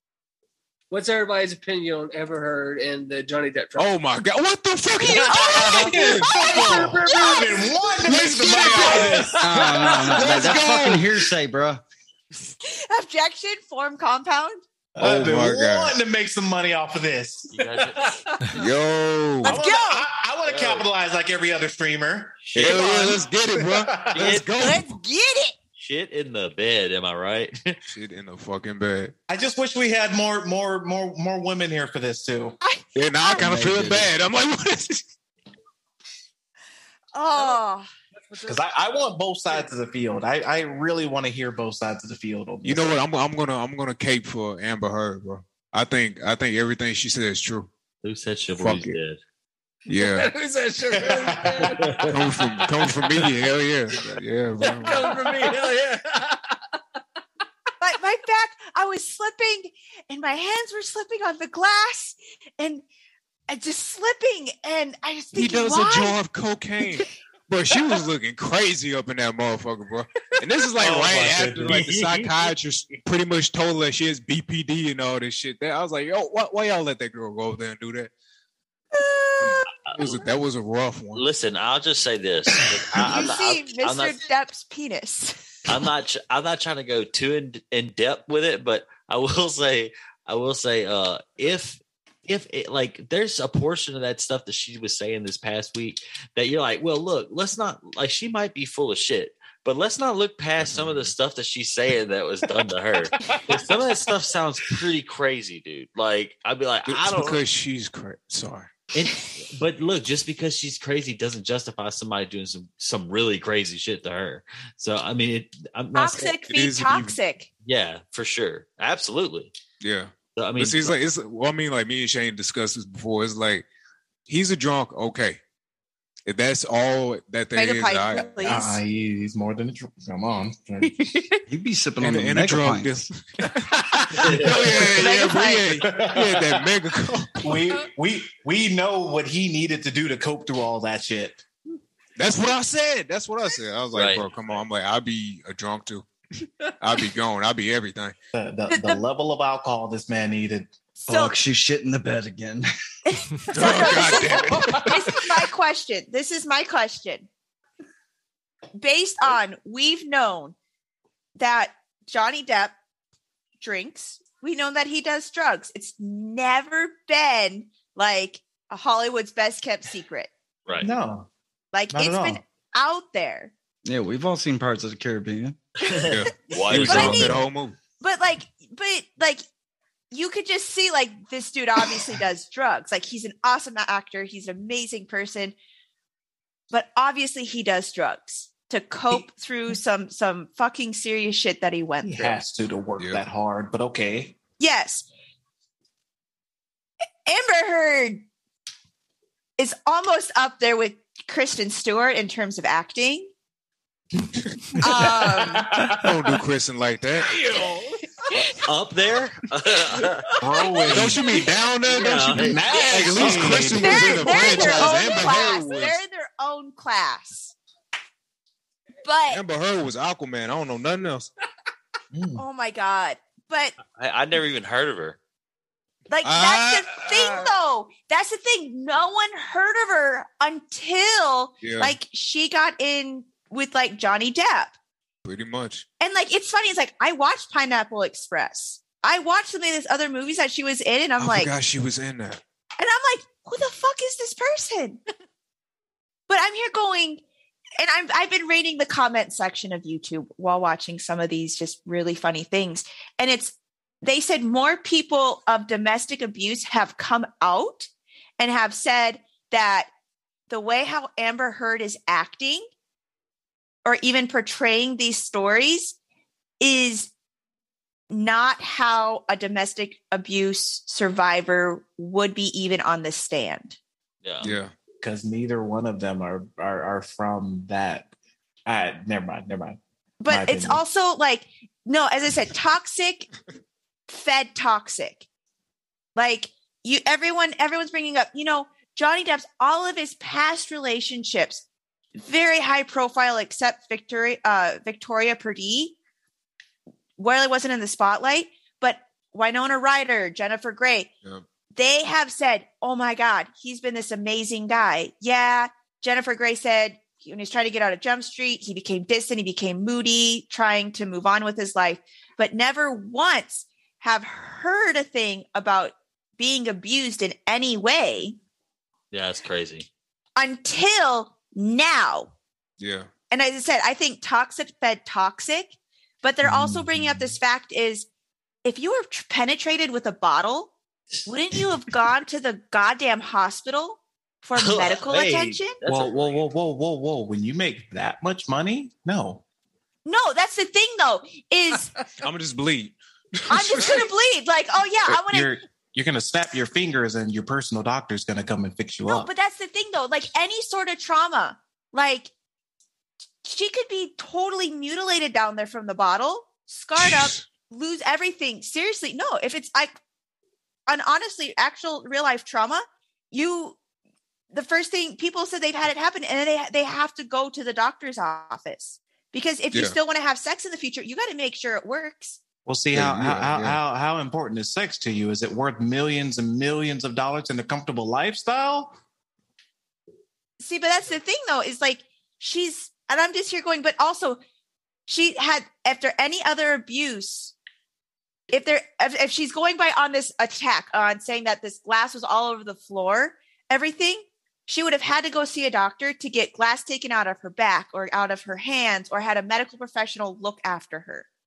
What's everybody's opinion on Ever Heard and the Johnny Depp trial? Oh my god, what the fuck? Oh, I've been wanting to make some money out of this. Oh, no, no, no, Let's that's go. fucking hearsay, bro. Objection, form compound. Oh I've been Oh my God. wanting to make some money off of this. Yo, I wanna- I, want to capitalize like every other streamer. Shit. Come on. let's get it, bro. Let's Shit, go. Get it. shit in the bed. Am I right? Shit in the fucking bed. I just wish we had more, more, more, more women here for this too. Yeah, now I kind of feel Amazing. bad. I'm like, what is this? Oh, Because I, I want both sides of the field. I, I really want to hear both sides of the field. on You this. know what? I'm I'm gonna I'm gonna cape for Amber Heard, bro. I think I think everything she said is true. Who said chivalry's dead? Yeah, Who's that shirt? Come coming from coming from me. Hell yeah, yeah, bro. from me. Hell yeah. my, my back, I was slipping and my hands were slipping on the glass and I just slipping. And I was He thinking, does why? a jar of cocaine. Bro, she was looking crazy up in that motherfucker, bro. And this is like Oh, right my after like the goodness. psychiatrist pretty much told her she has BPD and all this shit. That I was like, yo, why, why y'all let that girl go over there and do that? It was a, that was a rough one. Listen, I'll just say this. You I, I'm, not, see I, Mr. am not. Depp's penis. I'm not. tr- I'm not trying to go too in, in depth with it, but I will say. I will say. Uh, if if it like there's a portion of that stuff that she was saying this past week that you're like, well, look, let's not like she might be full of shit. But let's not look past some of Mm-hmm. the stuff that she's saying that was done to her. 'Cause some of that stuff sounds pretty crazy, dude. Like I'd be like, I It's don't. because she's crazy. Sorry. It, but look, just because she's crazy doesn't justify somebody doing some some really crazy shit to her. So I mean, it, I'm not saying- Toxic feed toxic. Yeah, for sure, absolutely. Yeah. So, I I mean, mean, he's like, it's well, I mean, like me and Shane discussed this before. It's like he's a drunk, okay. If that's all that there Mega is, pipe, I- please. Uh-uh, he- he's more than a dr- come on. He'd be sipping and, on the and a mega drug pint. deal. oh yeah, yeah, yeah, Mega we had, we had that mega. we we we know what he needed to do to cope through all that shit. That's what I said. That's what I said. I was like, Right. bro, come on. I'm like, I'll be a drunk too. I'll be gone. I'll be everything. The the, the level of alcohol this man needed. So- Fuck, she's shit in the bed again. Oh, God damn it. this is my question. This is my question. Based on we've known that Johnny Depp drinks, we know that he does drugs. It's never been like a Hollywood's best kept secret. right. No, Like Not it's at all. been out there. Yeah, we've all seen Pirates of the Caribbean. Yeah. Why He was But I drunk mean- that whole movie. But like but like you could just see like this dude obviously does drugs. Like he's an awesome actor, he's an amazing person. But obviously he does drugs to cope through some some fucking serious shit that he went he through. has to to work Yeah. that hard. But okay, Yes. Amber Heard is almost up there with Kristen Stewart in terms of acting. um, Don't do Kristen like that. Up there, bro, Don't you mean down there? Don't you mean Yeah. like, at least Yeah. Kristen they're, was they're in in the their franchise. own Amber class. Heard was They're in their own class. But Amber Heard was Aquaman. I don't know nothing else. oh my god! But I, I never even heard of her. like that's the Ah. thing, though. That's the thing. No one heard of her until Yeah, like she got in with like Johnny Depp. pretty much. And like it's funny, it's like I watched Pineapple Express. I watched some of these other movies that she was in, and I'm I like, and forgot she was in that. I'm like, who the fuck is this person? but I'm here going, and I'm I've been reading the comment section of YouTube while watching some of these just really funny things. And it's they said more people of domestic abuse have come out and have said that the way how Amber Heard is acting or even portraying these stories is not how a domestic abuse survivor would be even on the stand. Yeah. Yeah, because neither one of them are are, are from that. I never mind, never mind. But My it's opinion. also like, no, as I said, toxic fed toxic. Like you, everyone, everyone's bringing up, you know, Johnny Depp's all of his past relationships, very high profile, except Victoria, uh, Victoria Perdee. Wiley wasn't in the spotlight, but Winona Ryder, Jennifer Grey, they have said, "Oh my God, he's been this amazing guy." Yeah, Jennifer Grey said when he was trying to get out of Jump Street, he became distant, he became moody, trying to move on with his life, but never once have heard a thing about being abused in any way Yeah, that's crazy. until now. Yeah. and as I said, I think toxic fed toxic, but they're also bringing up this fact is if you were tr- penetrated with a bottle, wouldn't you have gone to the goddamn hospital for medical Hey, attention? Whoa, whoa, whoa, whoa, whoa, whoa! When you make that much money, no, No, that's the thing though, is I'm gonna just bleed. I'm just gonna bleed. Like, oh yeah, I want to you're you're gonna snap your fingers, and your personal doctor's gonna come and fix you No, up. but that's the thing though. Like any sort of trauma, like she could be totally mutilated down there from the bottle, scarred up, lose everything. Seriously, no. If it's like, an honestly actual real life trauma, you the first thing people said they've had it happen, and they they have to go to the doctor's office because if you Yeah. still want to have sex in the future, you got to make sure it works. We'll see Yeah, how, yeah, how, yeah. how how important is sex to you? Is it worth millions and millions of dollars in a comfortable lifestyle? See, but that's the thing though, is like she's and I'm just here going, but also she had after any other abuse, if there if, if she's going by on this attack uh, on saying that this glass was all over the floor, everything, she would have had to go see a doctor to get glass taken out of her back or out of her hands or had a medical professional look after her.